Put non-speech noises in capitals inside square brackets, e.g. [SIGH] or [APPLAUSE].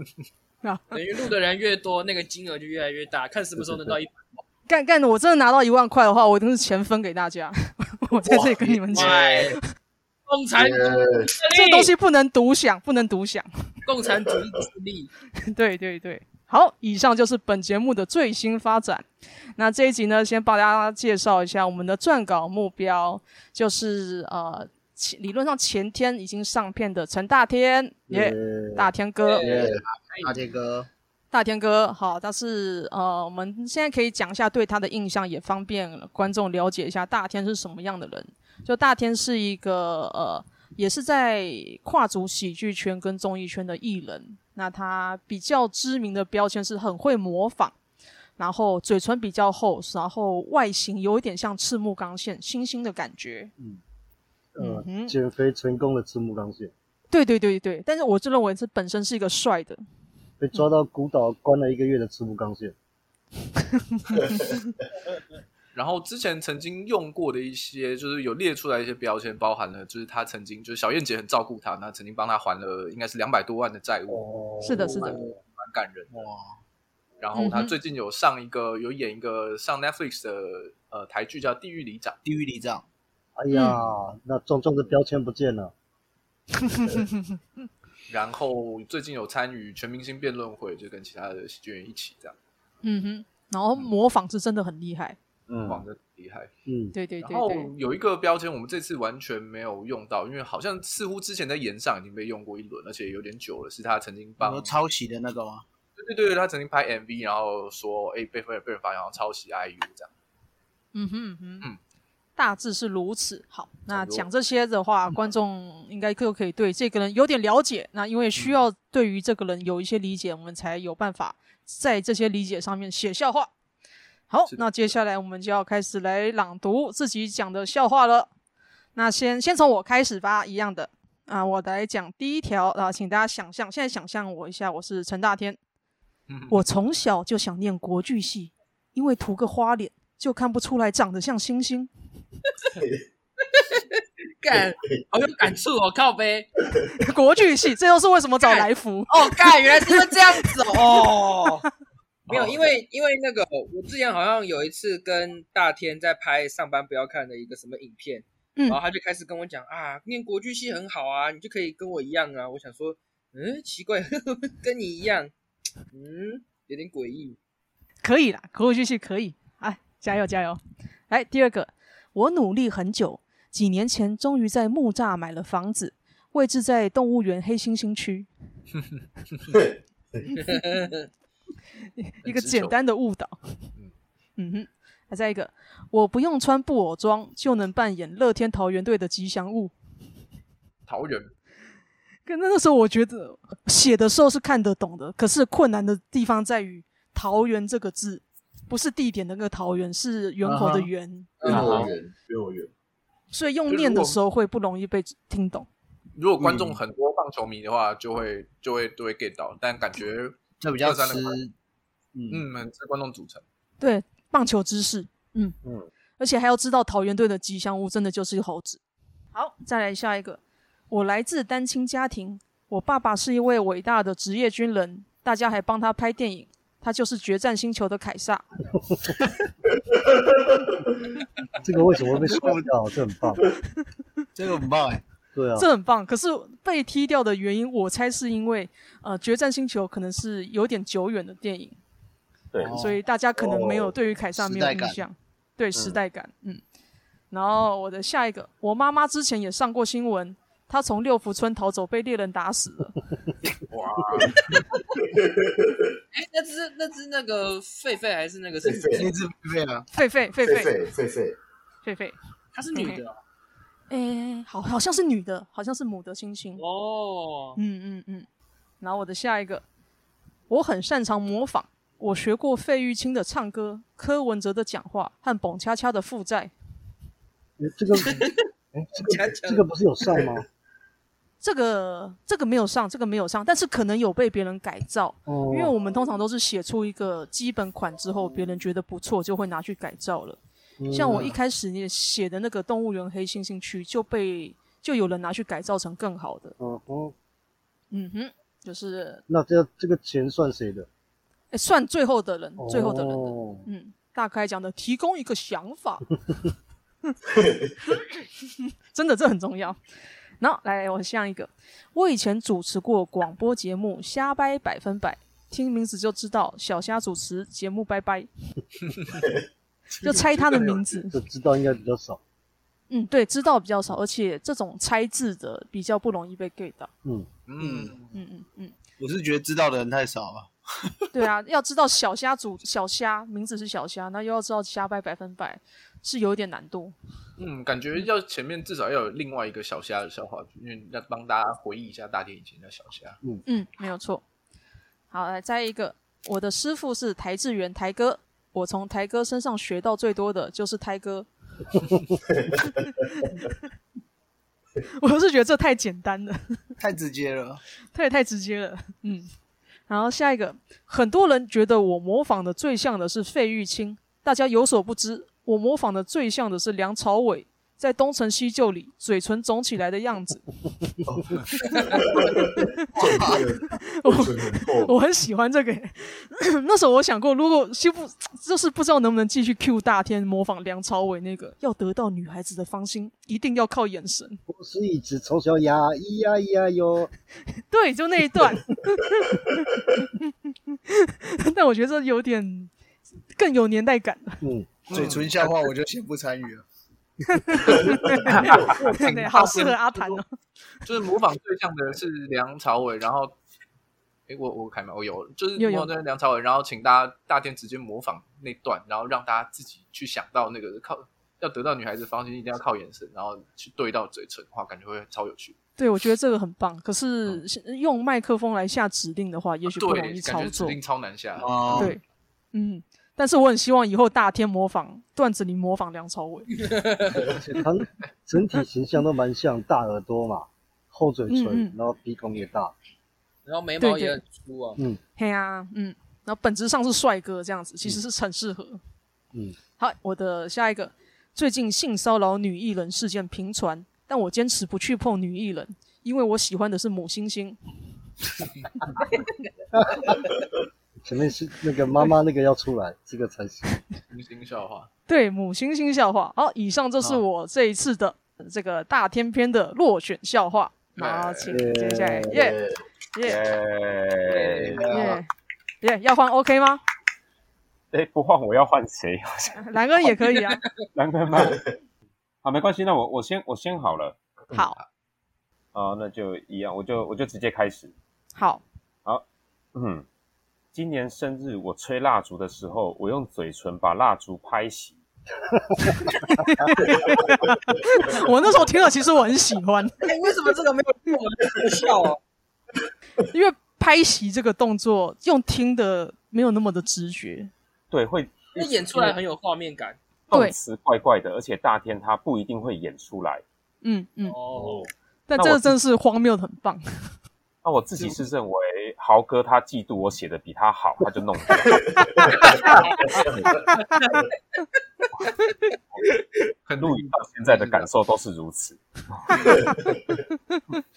等于录的人越多，那个金额就越来越大，看什么时候能到一百干干，我真的拿到一万块的话，我一定是钱分给大家。我在这里跟你们 [LAUGHS] 讲，块。哎共产主耶义这东西不能独享，不能独享。 [LAUGHS] 共产主义之力，对对对，好，以上就是本节目的最新发展。那这一集呢，先帮大家介绍一下我们的撰稿目标，就是呃，前理论上前天已经上片的陈大天，耶、呃大天哥。耶大天哥，大天哥，好，但是呃，我们现在可以讲一下对他的印象，也方便观众了解一下大天是什么样的人。就大天是一个呃，也是在跨足喜剧圈跟综艺圈的艺人。那他比较知名的标签是很会模仿，然后嘴唇比较厚，然后外形有一点像赤木刚宪星星的感觉。嗯呃，哼减肥成功的赤木刚宪对对对对，但是我就认为这本身是一个帅的，被抓到孤岛关了一个月的赤木刚宪，然后之前曾经用过的一些，就是有列出来一些标签，包含了就是他曾经就是小燕姐很照顾他，那曾经帮他还了应该是两百多万的债务，哦是的，是的，蛮感人的。哇，然后他嗯哼最近有上一个有演一个上 Netflix 的呃台剧叫《地狱里长》，地狱里长，哎呀，嗯那壮壮的标签不见了，然后最近有参与全明星辩论会，就跟其他的喜剧人一起这样，嗯哼，然后模仿是真的很厉害。哇，嗯，真的厉害。嗯，对对对然后对，有一个标签，我们这次完全没有用到，因为好像似乎之前在演上已经被用过一轮，而且有点久了，是他曾经你帮说抄袭的那个吗？对对对，他曾经拍 MV，然后说哎被被被人发现好像抄袭 IU 这样。嗯哼嗯哼嗯，大致是如此。好，那差不多讲这些的话，嗯观众应该就可以对这个人有点了解。那因为需要对于这个人有一些理解，我们才有办法在这些理解上面写笑话。好是，的那接下来我们就要开始来朗读自己讲的笑话了。那先先从我开始吧，一样的啊，我来讲第一条啊，请大家想象，现在想象我一下，我是陈大天，嗯我从小就想念国剧系，因为涂个花脸就看不出来长得像星星。 [LAUGHS] 干，好有感触哦，靠背。国剧系，这又是为什么找来福？哦，干，原来是因为这样子 [LAUGHS] 哦。没有，因为因为那个，我之前好像有一次跟大天在拍上班不要看的一个什么影片，嗯然后他就开始跟我讲啊，念国剧系很好啊，你就可以跟我一样啊。我想说，嗯，奇怪， [LAUGHS] 跟你一样，嗯，有点诡异。可以啦，国剧系可以，哎，加油加油！来第二个，我努力很久，几年前终于在木栅买了房子，位置在动物园黑猩猩区， [LAUGHS] 一个直简球单的误导嗯。嗯哼，还再一个，我不用穿布偶装就能扮演乐天桃园队的吉祥物。 [LAUGHS] 桃园可那那时候我觉得写的时候是看得懂的，可是困难的地方在于“桃园”这个字，不是地点的那个桃园，是源口的源，幼嗯儿园，幼儿园，所以用念的时候会不容易被听懂。如果观嗯众很多棒球迷的话，就会就会都会 get 到，但感觉这比较二吃三的，话嗯，嗯，是观众组成。对，棒球知识，嗯嗯，而且还要知道桃园队的吉祥物真的就是猴子。好，再来下一个，我来自单亲家庭，我爸爸是一位伟大的职业军人，大家还帮他拍电影，他就是《决战星球》的凯撒。这个为什么会被刷掉？这很棒， [LAUGHS] 这个很棒哎，对啊，这很棒。可是被踢掉的原因，我猜是因为呃，《决战星球》可能是有点久远的电影，对，哦所以大家可能没有、哦对于凯撒没有时代印感象，对时代感。嗯，然后我的下一个，我妈妈之前也上过新闻，她从六福村逃走被猎人打死了。哇，哎，那只那只那个狒狒还是那个狒是那狒，只狒狒啊，狒狒狒狒狒狒，狒狒，狒狒，她是女的哦，诶、好，好像是女的，好像是母的猩猩。哦，嗯嗯嗯。然后我的下一个，我很擅长模仿，我学过费玉清的唱歌、柯文哲的讲话和蹦恰恰的负债。诶这 [LAUGHS] 个讲讲这个不是有上吗？这个这个没有上，这个没有上，但是可能有被别人改造，哦，因为我们通常都是写出一个基本款之后，别人觉得不错就会拿去改造了。嗯像我一开始也写的那个动物园黑猩猩区就被就有人拿去改造成更好的。哦哦，嗯哼，就是那这这个钱算谁的？诶算最后的人，最后的人的哦嗯，大概讲的提供一个想法，真的这很重要。然后来，我下一个，我以前主持过广播节目《瞎掰百分百》，听名字就知道小虾主持节目拜拜，就猜他的名 [LAUGHS] 字。这知道应该比较少。嗯，对，知道比较少，而且这种猜字的比较不容易被 get 到。嗯，嗯，嗯嗯嗯，我是觉得知道的人太少 [LAUGHS] 了。对啊，要知道小虾主小虾名字是小虾，那又要知道瞎掰百分百是有一点难度。嗯，感觉要前面至少要有另外一个小虾的笑话，因为要帮大家回忆一下大天以前的小虾。嗯，没有错。好，来再一个，我的师傅是台志源台哥，我从台哥身上学到最多的就是台哥。 [LAUGHS] 我是觉得这太简单了，太直接了，这也太直接了。嗯，然后下一个，很多人觉得我模仿的最像的是费玉清，大家有所不知，我模仿的最像的是梁朝伟。在《东成西就》里，嘴唇肿起来的样子， [LAUGHS] 这个嘴唇很厚，我很喜欢这个 [CLEARS THROAT] 欸。那时候我想过，如果西部就是不知道能不能继续 Q 大天模仿梁朝伟那个，要得到女孩子的芳心，一定要靠眼神。我是一只丑小鸭，咿呀咿呀哟。对，就那一段。 [LAUGHS] 但我觉得这有点更有年代感了。嗯，嘴唇笑话我就先不参与了。 [LAUGHS] 对，好适合阿谭哦。就是模仿对象的是梁朝伟，然后，诶，我我开麦，我有，就是有有模仿对象梁朝伟，然后请大家大天直接模仿那段，然后让大家自己去想到那个靠要得到女孩子的方心，一定要靠眼神，然后去对到嘴唇的话，感觉会超有趣。对，我觉得这个很棒。可是用麦克风来下指令的话，也许不容对，易感操觉指作。定超难下。哦，对，嗯。但是我很希望以后大天模仿段子里模仿梁朝伟。它整体形象都蛮像，大耳朵嘛，厚嘴唇，嗯嗯然后鼻孔也大。然后眉对毛对也很粗哦。嘿啊，嗯，然后本质上是帅哥这样子，其实是很适合。嗯，好，我的下一个，最近性骚扰女艺人事件频传，但我坚持不去碰女艺人，因为我喜欢的是母猩猩。前面是那个妈妈那个要出来，这个才行。明星笑话，对，母猩猩笑话。好，以上就是我这一次的这个大天篇的落选笑话。然后，请接下来，耶耶耶耶！耶耶，要换 OK 吗？哎，不换我要换谁？ [LAUGHS] 蓝哥也可以啊。难哥吗？好，没关系，那我我先我先好了。 [LAUGHS] 好，啊，那就一样，我就我就直接开始。好，嗯，今年生日我吹蜡烛的时候，我用嘴唇把蜡烛拍熄。我那时候听了，其实我很喜欢。哎，为什么这个没有 [LAUGHS] 我们笑啊？因为拍席这个动作用听的没有那么的直觉，对，会那演出来很有画面感动词怪怪的，而且大天他不一定会演出来。嗯嗯，哦。但那这我个真的是荒谬的很棒，那啊我自己是认为豪哥他嫉妒我写的比他好，他就弄掉。很录影到现在的感受都是如此。